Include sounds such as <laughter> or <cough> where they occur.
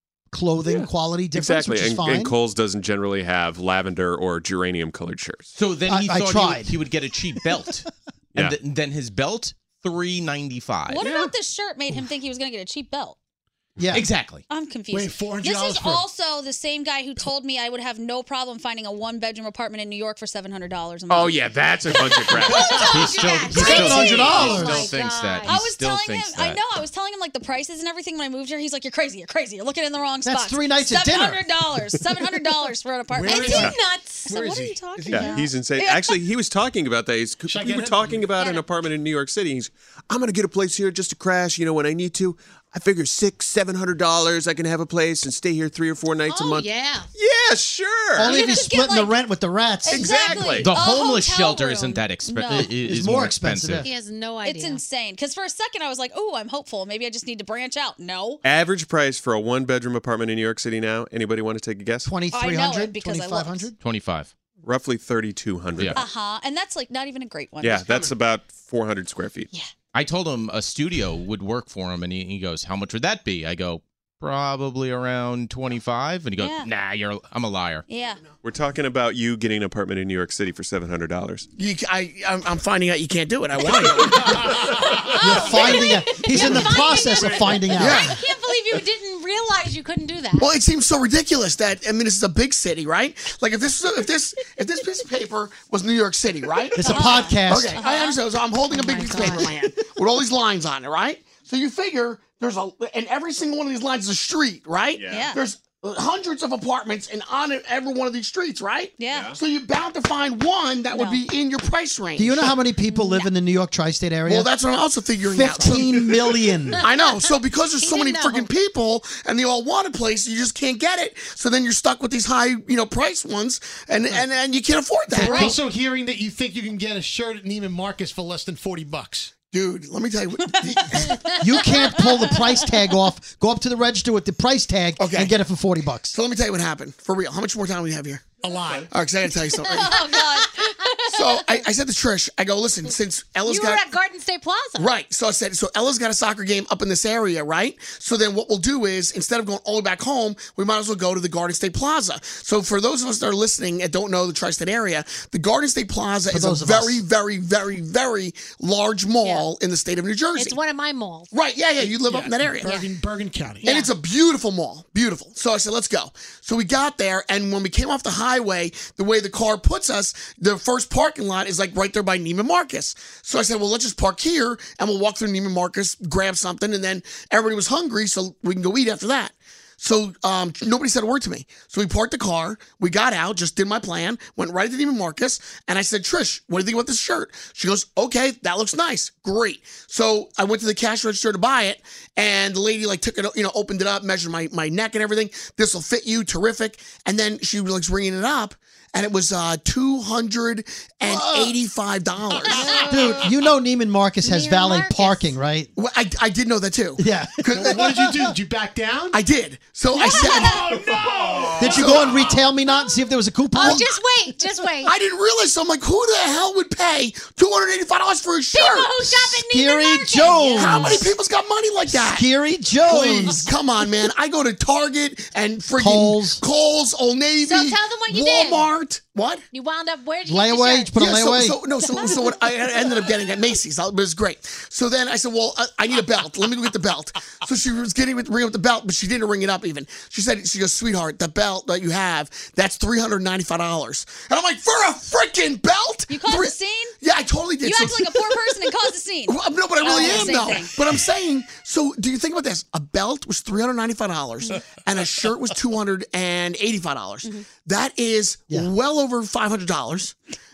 clothing quality difference, Exactly. which is And, fine. and Cole's doesn't generally have lavender or geranium colored shirts. so then I- I he thought he would- tried. He, would, get a cheap belt, Yeah. and th- then his belt three ninety five. What about this shirt made him think he was gonna get a cheap belt? Yeah. Exactly. I'm confused. Wait, $400 This is for- also the same guy who told me I would have no problem finding a one bedroom apartment in New York for seven hundred dollars a month. Oh yeah, that's a bunch of crap. he still, he still, $700. he Oh my still thinks that. He I was still telling him. thinks I that. know. I was telling him like the prices and everything when I moved here. He's like, "You're crazy. You're crazy. You're looking in the wrong That's spot." three nights at dinner. Seven hundred dollars. Seven hundred dollars for an apartment. Where is he? nuts. Where what is are he? you talking Yeah, about? he's insane. Yeah. Actually, he was talking about that. He's, we were talking about an apartment in New York City. He's, I'm gonna get a place here just to crash. You know, when I need to, I figure six, seven hundred dollars, I can have a place and stay here three or four nights a month. Oh, yeah. Yeah, sure. Only if You you're could get, splitting the like- rent with the rats. Exactly. The A homeless hotel shelter isn't that expensive. No. <laughs> Is more expensive. He has no idea. It's insane. Because for a second I was like, "Oh, I'm hopeful. Maybe I just need to branch out." No. Average price for a one bedroom apartment in New York City now. Anybody want to take a guess? Twenty I know it because I looked. <laughs> 25. Roughly 3,200. Uh huh. And that's like not even a great one. Yeah, That's about 400 square feet. Yeah. I told him a studio would work for him, and he, he goes, "How much would that be?" I go, "Probably around 25." And he goes, Yeah. "Nah, you're I'm a liar." Yeah. We're talking about you getting an apartment in New York City for $700. You, I, I'm, I'm finding out you can't do it. I want to. You're finding out. He's in the process of finding out. Yeah. I can't believe you didn't realize you couldn't do that. Well, it seems so ridiculous that I mean, this is a big city, right? Like if this if this if this piece of paper was New York City, right? It's a podcast. Okay, I understand. So I'm holding a big piece of paper in my hand with all these lines on it, right? So you figure there's a and every single one of these lines is a street, right? Yeah. Yeah. There's hundreds of apartments and on every one of these streets, right? Yeah. Yeah. So you're bound to find one that would be in your price range. Do you know how many people live in the New York tri-state area? Well, that's what I'm also figuring <laughs> out. Fifteen <laughs> million. I <laughs> know. So because there's so many freaking people and they all want a place, you just can't get it. So then you're stuck with these high, you know, price ones, and and, and you can't afford that. We're also hearing that you think you can get a shirt at Neiman Marcus for less than 40 bucks. Dude, let me tell you. You can't pull the price tag off. Go up to the register with the price tag and get it for forty bucks. So <laughs> let me tell you what happened for real. How much more time do we have here? A lot. All right, 'cause I gotta tell you something. oh God! so I, I said to Trish, I go, listen, since Ella's you were got at Garden State Plaza. Right. So I said, so Ella's got a soccer game up in this area, right? So then what we'll do is instead of going all the way back home, we might as well go to the Garden State Plaza. So for those of us that are listening and don't know the tri-state area, the Garden State Plaza For is those a of very, very, very, very large mall in the state of New Jersey. It's one of my malls. Right, yeah, yeah. You live up in that area. Bergen, Bergen County. And it's a beautiful mall. Beautiful. So I said, let's go. So we got there, and when we came off the highway, the way the car puts us, the first parking lot is like right there by Neiman Marcus. So I said, well, let's just park here and we'll walk through Neiman Marcus, grab something, and then everybody was hungry, so we can go eat after that. So um, nobody said a word to me. So we parked the car. We got out, just did my plan, went right to Neiman Marcus, and I said, Trish, what do you think about this shirt? She goes, okay, that looks nice. Great. So I went to the cash register to buy it, and the lady like took it, you know, opened it up, measured my, my neck and everything. This will fit you, terrific. And then she was like ringing it up, and it was uh, $285. Dude, you know Neiman Marcus has valet parking, right? Well, I, I did know that too. <laughs> Yeah. what did you do? Did you back down? I did. So <laughs> <laughs> I said, Did you go and retail me not and see if there was a coupon? Oh, just wait, just wait. I didn't realize. So I'm like, who the hell would pay $285 for a shirt? People who shop at Neiman Scary Marcus. Jones. How many people's got money like that? Scary Jones. Please, come on, man. I go to Target and freaking Kohl's. Kohl's, Old Navy. So tell them what you did. Walmart. What? You wound up where'd you get your Layaway, shirt? you put on so- layaway. So, no, so, so what I ended up getting at Macy's, it was great. So then I said, well, I, I need a belt. Let me go get the belt. So she was getting with ring up the belt, but she didn't ring it up even. She said, she goes, sweetheart, the belt that you have, that's three hundred ninety five dollars. And I'm like, for a freaking belt? You caused Three- a scene? Yeah, I totally did. You So- act like a poor person and caused a scene. <laughs> Well, Uh, No, but I really Oh, am same though. thing. But I'm saying, so do you think about this? A belt was three hundred ninety-five <laughs> dollars, and a shirt was two hundred and eighty-five dollars. Mm-hmm. That is well over five hundred dollars.